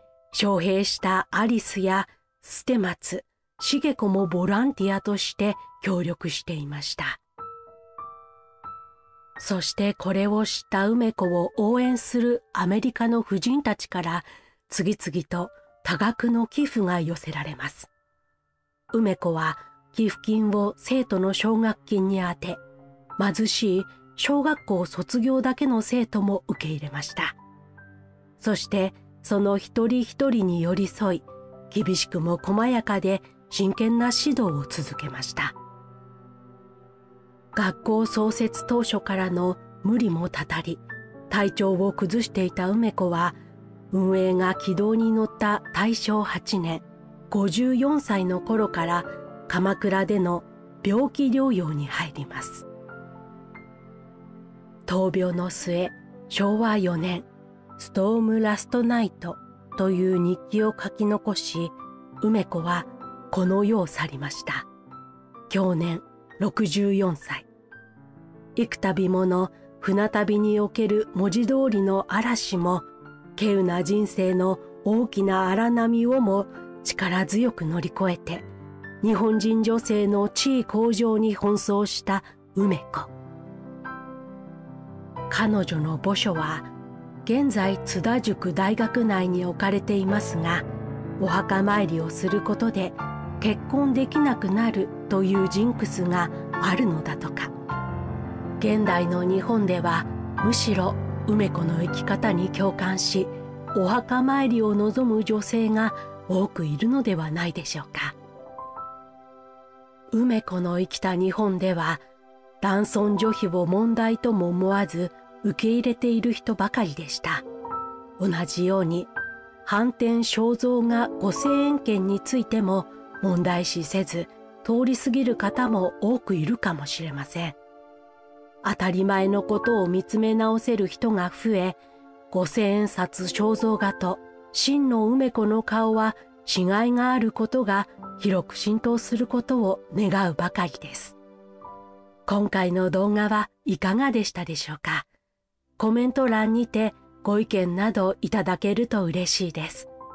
招聘したアリスや捨松、茂子もボランティアとして協力していました。そしてこれを知った梅子を応援するアメリカの婦人たちから次々と多額の寄付が寄せられます。梅子は寄付金を生徒の奨学金に充て、貧しい小学校卒業だけの生徒も受け入れました。そしてその一人一人に寄り添い、厳しくも細やかで真剣な指導を続けました。学校創設当初からの無理もたたり、体調を崩していた梅子は、運営が軌道に乗った大正8年、54歳の頃から鎌倉での病気療養に入ります。闘病の末、昭和4年、ストーム・ラスト・ナイトという日記を書き残し、梅子はこの世を去りました。去年64歳。幾度もの船旅における文字通りの嵐も、稀有な人生の大きな荒波をも力強く乗り越えて、日本人女性の地位向上に奔走した梅子。彼女の墓所は、現在津田塾大学内に置かれていますが、お墓参りをすることで結婚できなくなるというジンクスがあるのだとか。現代の日本ではむしろ梅子の生き方に共感しお墓参りを望む女性が多くいるのではないでしょうか梅子の生きた日本では男尊女卑を問題とも思わず受け入れている人ばかりでした同じように反転肖像画五千円券についても問題視せず通り過ぎる方も多くいるかもしれません。当たり前のことを見つめ直せる人が増え、五千円札肖像画と真の梅子の顔は違いがあることが広く浸透することを願うばかりです。今回の動画はいかがでしたでしょうか？コメント欄にてご意見などいただけると嬉しいです。